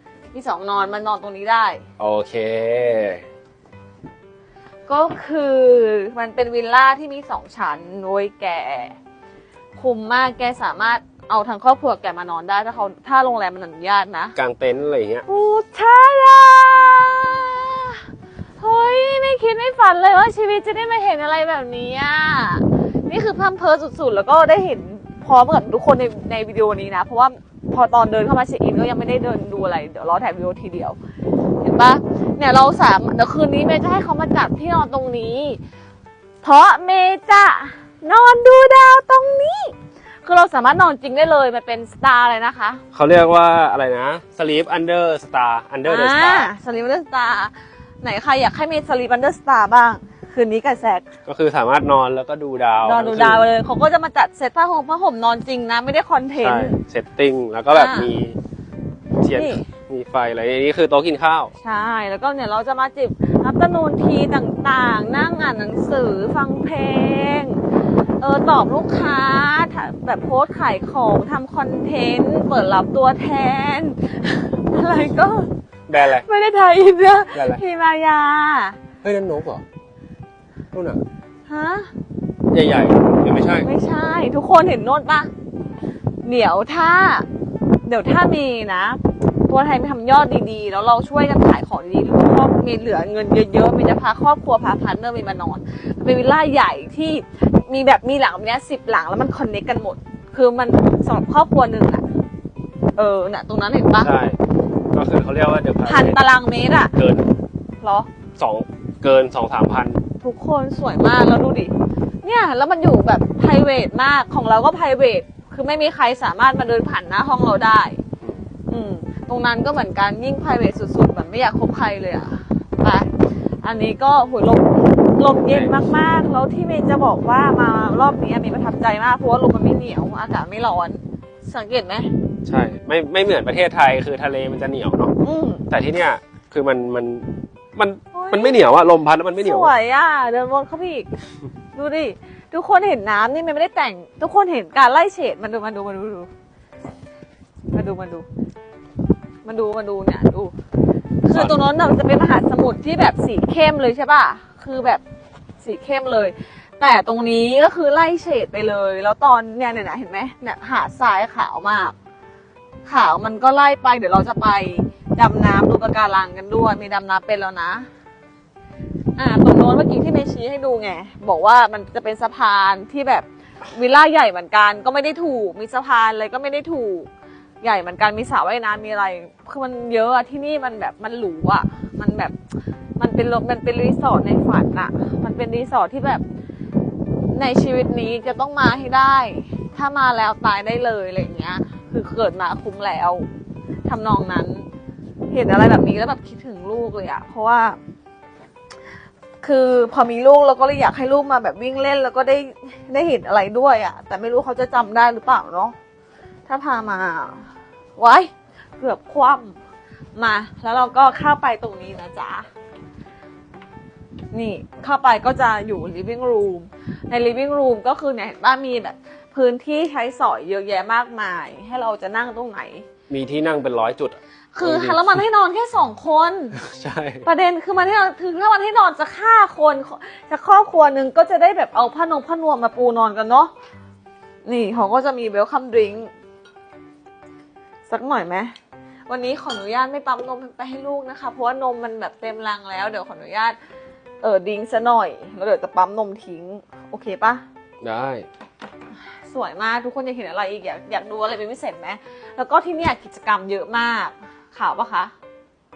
มีสองนอนมันนอนตรงนี้ได้ โอเค ก็คือมันเป็นวิลล่าที่มีสองชั้นโดยแกคุ้มมากแกสามารถเอาทั้งครอบครัวแกมานอนได้ถ้าเขาถ้าโรงแรมมันอนุญาตนะกางเต็นท์อะไรอย่างเงี้ยโอ้ชาดาเฮ้ยไม่คิดไม่ฝันเลยว่าชีวิตจะได้มาเห็นอะไรแบบนี้อะนี่คือพัมเพอสุดๆ แล้วก็ได้เห็น พร้อมกับทุกคนในในวิดีโอนี้นะ เพราะว่าพอตอนเดินเข้ามาเช็คอินก็ยังไม่ได้เดินดูอะไร เดี๋ยวรอถ่ายวิดีโอทีเดียว เห็นปะเนี่ยเราสามเดี๋ยวคืนนี้เมย์จะให้เขามาจัดที่นอนตรงนี้ เพราะเมย์จะนอนดูดาวตรงนี้ คือเราสามารถนอนจริงได้เลยมันเป็นสตาร์เลยนะคะเขาเรียกว่าอะไรนะ sleep under star under the star สลีปอันเดอร์สตาร์ไหนใครอยากให้มีสลีปอันเดอร์สตาร์บ้าง คืนนี้กับแซกก็คือสามารถนอนแล้วก็ดูดาวนอนดูดาวไปเลย เขาก็จะมาจัดเซตผ้าห่มผ้าห่มนอนจริงนะ ไม่ได้คอนเทนใช่ต์ เซตติ้งแล้วก็แบบอ่ามี มีเทียนนี่ มีไฟอะไรอันนี้คือโต๊ะกินข้าว ใช่ แล้วก็เนี่ยเราจะมาจิบอัปเตอร์นูนทีต่างๆ นั่งอ่านหนังสือฟังเพลง เออตอบลูกค้าถ้าแบบโพสต์ขายของทำคอนเทนต์ เปิดรับตัวแทน อะไรก็แบรนด์อะไร ไม่ได้ไทยอินเนอะได้อะไร ฮิมายา เฮ้ยนั่นนกเหรอ นู่นอะ ฮะ ใหญ่ๆยังไม่ใช่ ไม่ใช่ ทุกคนเห็นโน้ตปะเดี๋ยวถ้า เดี๋ยวถ้ามีนะ ตัวไทยไปทำยอดดีๆ แล้วเราช่วยกันขายของดีๆหรือว่าครอบมีเหลือเงินเยอะๆมีจะพาครอบครัวพาพาร์ทเนอร์มีมานอนมันเป็นวิลล่าใหญ่ที่มีแบบมีหลังแบบเนี้ยสิบหลังแล้วมันคอนเนคกันหมด คือมันสำหรับครอบครัวหนึ่งอะเออน่ะตรงนั้นเห็นปะใช่ ก็คือเขาเรียกว่าเดี๋ยวพันตารางเมตรอะเกินเหรอสองเกินสองสามพัน ทุกคนสวยมากแล้วดูดิ เนี่ยแล้วมันอยู่แบบ p r i v a t มากของเราก็ p r i v a t คือไม่มีใครสามารถมาเดินผ่านหน้าห้องเราได้ อืม ตรงนั้นก็เหมือนกันยิ่ง p r i v a t สุดๆแบบไม่อยากคบใครเลยอะไปอันนี้ก็หุยลมลมเย็นมากๆ แล้วที่เมย์จะบอกว่ามารอบนี้เมย์ประทับใจมากเพราะว่าลมมันไม่เหนียวอากาศไม่ร้อน สังเกตไหมใช่ไม่ไม่เหมือนประเทศไทยคือทะเลมันจะเหนียวเนาะอืมแต่ที่เนี่ยคือมันมันมันโอ้ย มันไม่เหนียวอะลมพัดแล้วมันไม่เหนีสยว วยอะ เดินวนเข้าไปอีก ดูดิ ทุกคนเห็นน้ำนี่มันไม่ได้แต่ง ทุกคนเห็นการไล่เฉดมาดูมาดูมาดูดูมาดูมาดูมาดูมาดูเนี่ยดู คือตรงนั้นน่ะมันจะเป็นมหาสมุทรที่แบบสีเข้มเลยใช่ป่ะ คือแบบสีเข้มเลย แต่ตรงนี้ก็คือไล่เฉดไปเลย แล้วตอนเนี่ยเนี่ยนะเห็นไหมเนี่ยหาดทรายขาวมาก ขาวมันก็ไล่ไป เดี๋ยวเราจะไปดำน้ำดูปะการังกันด้วย มีดำน้ำเป็นแล้วนะ อ่าตรงโน้นเมื่อกี้ที่เมย์ชี้ให้ดูไง บอกว่ามันจะเป็นสะพานที่แบบวิลล่าใหญ่เหมือนกัน ก็ไม่ได้ถูก มีสะพานอะไรก็ไม่ได้ถูก ใหญ่เหมือนกันมีสระว่ายน้ำมีอะไร คือมันเยอะอะที่นี่มันแบบมันหรูอะมันแบบมันเป็นมันเป็นรีสอร์ทในฝันอะมันเป็นรีสอร์ทที่แบบในชีวิตนี้จะต้องมาให้ได้ ถ้ามาแล้วตายได้เลยอะไรอย่างเงี้ย คือเกิดมาคุ้มแล้วทำนองนั้น เห็นอะไรแบบนี้แล้วแบบคิดถึงลูกเลยอะเพราะว่า คือพอมีลูกเราก็เลยอยากให้ลูกมาแบบวิ่งเล่นแล้วก็ได้ได้เห็นอะไรด้วยอะแต่ไม่รู้เขาจะจำได้หรือเปล่าเนาะถ้าพามาไว้เกือบคว่ำมา แล้วเราก็เข้าไปตรงนี้นะจ๊ะนี่เข้าไปก็จะอยู่ living room ใน living room ก็คือเนี่ยเห็นว่ามีแบบพื้นที่ใช้สอยเยอะแยะมากมาย ให้เราจะนั่งตรงไหน มีที่นั่งเป็นร้อยจุดอะคือจริงๆแล้วมันให้นอนแค่สองคน ใช่ ประเด็นคือมันให้นอนคือถ้ามันให้นอนจะฆ่าคนจะครอบครัวหนึ่งก็จะได้แบบเอาผ้านงผ้านวมมาปูนอนกันเนาะนี่เขาก็จะมีเวลคัมดริงสักหน่อยไหมวันนี้ขออนุญาตไม่ปั๊มนมไปให้ลูกนะคะ เพราะว่านมมันแบบเต็มรังแล้วเดี๋ยวขออนุญาตเออดิ้งซะหน่อยแล้วเดี๋ยวจะปั๊มนมทิ้ง โอเคปะได้ สวยมาก ทุกคนอยากเห็นอะไรอีกอยากอยากดูอะไรเป็นพิเศษไหมแล้วก็ที่เนี่ยกิจกรรมเยอะมากข่าวปะคะ